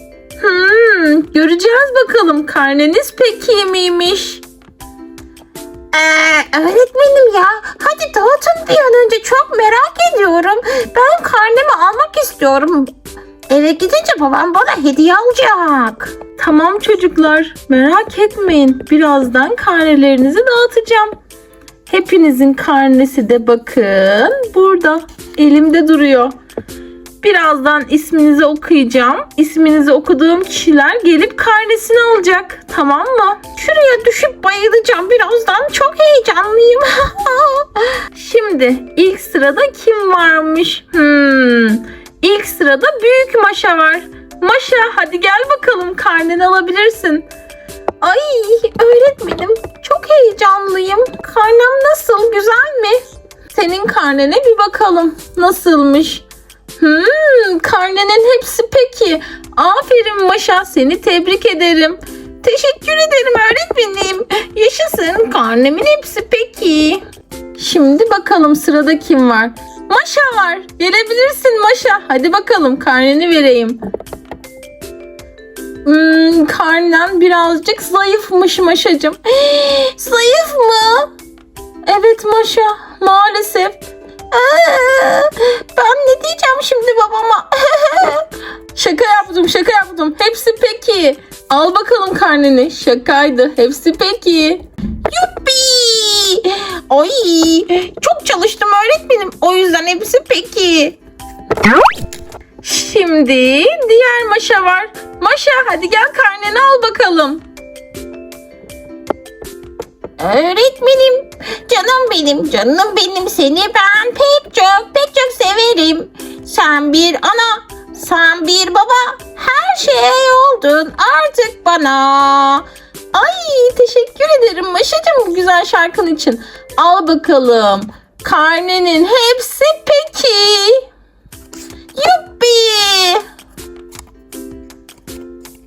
Hmm, göreceğiz bakalım karneniz pek iyi miymiş? Ee, öğretmenim ya, hadi dağıtın bir an önce çok merak ediyorum. Ben karnemi almak istiyorum. Eve gidince babam bana hediye alacak. Tamam çocuklar merak etmeyin. Birazdan karnelerinizi dağıtacağım. Hepinizin karnesi de bakın burada elimde duruyor. Birazdan isminizi okuyacağım. İsminizi okuduğum kişiler gelip karnesini alacak. Tamam mı? Şuraya düşüp bayılacağım birazdan. Çok heyecanlıyım. Şimdi ilk sırada kim varmış? Hmm. Sırada büyük Maşa var. Maşa hadi gel bakalım karneni alabilirsin. Ay öğretmenim çok heyecanlıyım. Karnem nasıl güzel mi? Senin karnene bir bakalım. Nasılmış? Hmm, karnenin hepsi peki. Aferin Maşa seni tebrik ederim. Teşekkür ederim öğretmenim. Yaşasın karnemin hepsi peki. Şimdi bakalım sırada kim var? Maşa var. Gelebilirsin Maşa. Hadi bakalım karneni vereyim. Hmm, karnen birazcık zayıfmış Maşacığım. Zayıf mı? Evet Maşa maalesef. Aa, ben ne diyeceğim şimdi babama? şaka yaptım şaka yaptım. Hepsi peki. Al bakalım karneni. Şakaydı. Hepsi peki. Yuppi. Ay çok çalıştım öğretmenim. O yüzden hepsi peki. Şimdi diğer Maşa var. Maşa hadi gel karneni al bakalım. Öğretmenim, canım benim, canım benim seni ben pek çok pek çok severim. Sen bir ana, sen bir baba, her şey oldun artık bana. Ay ederim Maşacığım bu güzel şarkın için. Al bakalım. Karnenin hepsi peki. Yuppi.